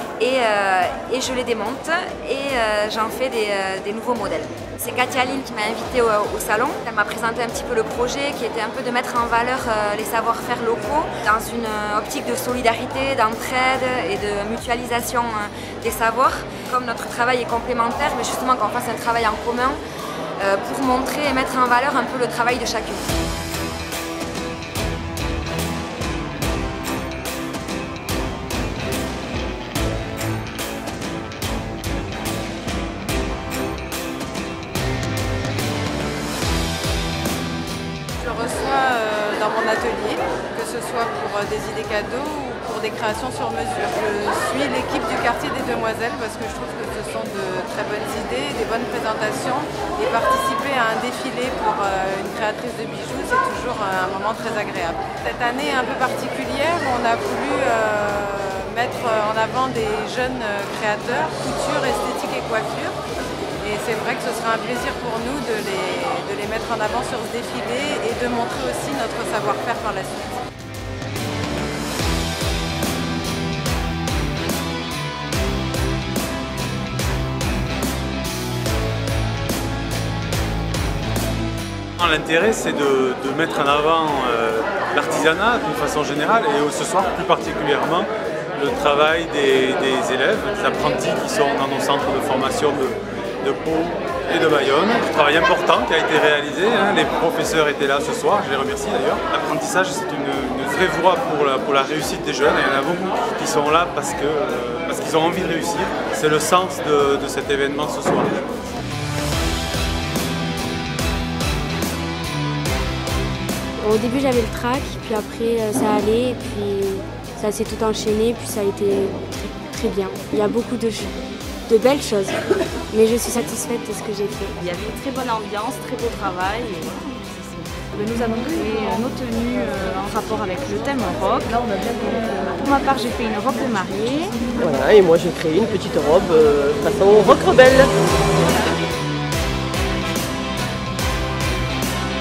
et, euh, et je les démonte et euh, j'en fais des, des, nouveaux modèles. C'est Katia Lynn qui m'a invité au, au, salon. Elle m'a présenté un petit peu le projet qui était un peu de mettre en valeur les savoir-faire locaux dans une optique de solidarité, d'entraide et de mutualisation des savoirs. Comme notre travail est complémentaire, mais justement qu'on fasse un travail en commun pour montrer et mettre en valeur un peu le travail de chacune. Je reçois euh, dans mon atelier, que ce soit pour euh, des idées cadeaux créations sur mesure. Je suis l'équipe du quartier des Demoiselles parce que je trouve que ce sont de très bonnes idées, des bonnes présentations et participer à un défilé pour euh, une créatrice de bijoux, c'est toujours un moment très agréable. Cette année un peu particulière, on a voulu mettre en avant des jeunes créateurs, couture, esthétique et coiffure. Et c'est vrai que ce sera un plaisir pour nous de les mettre en avant sur ce défilé et de montrer aussi notre savoir-faire par la suite. L'intérêt, c'est de, mettre en avant euh, l'artisanat d'une façon générale et ce soir plus particulièrement le travail des, élèves, des apprentis qui sont dans nos centres de formation de, de Pau et de Bayonne. Un travail important qui a été réalisé. Hein. Les professeurs étaient là ce soir, je les remercie d'ailleurs. L'apprentissage, c'est une, vraie voie pour la, pour la, réussite des jeunes. il y en a beaucoup qui sont là parce qu'ils euh, parce qu'ils ont envie de réussir. C'est le sens de, de cet événement ce soir. Au début j'avais le trac, puis après euh, ça allait, et puis ça s'est tout enchaîné, puis ça a été très, très bien. Il y a beaucoup de, de belles choses, mais je suis satisfaite de ce que j'ai fait. Il y avait une très bonne ambiance, très beau travail. Nous avons créé nos tenues en rapport avec le thème rock. Pour ma part, j'ai fait une robe de mariée. Voilà, et moi j'ai créé une petite robe euh, façon rock rebelle.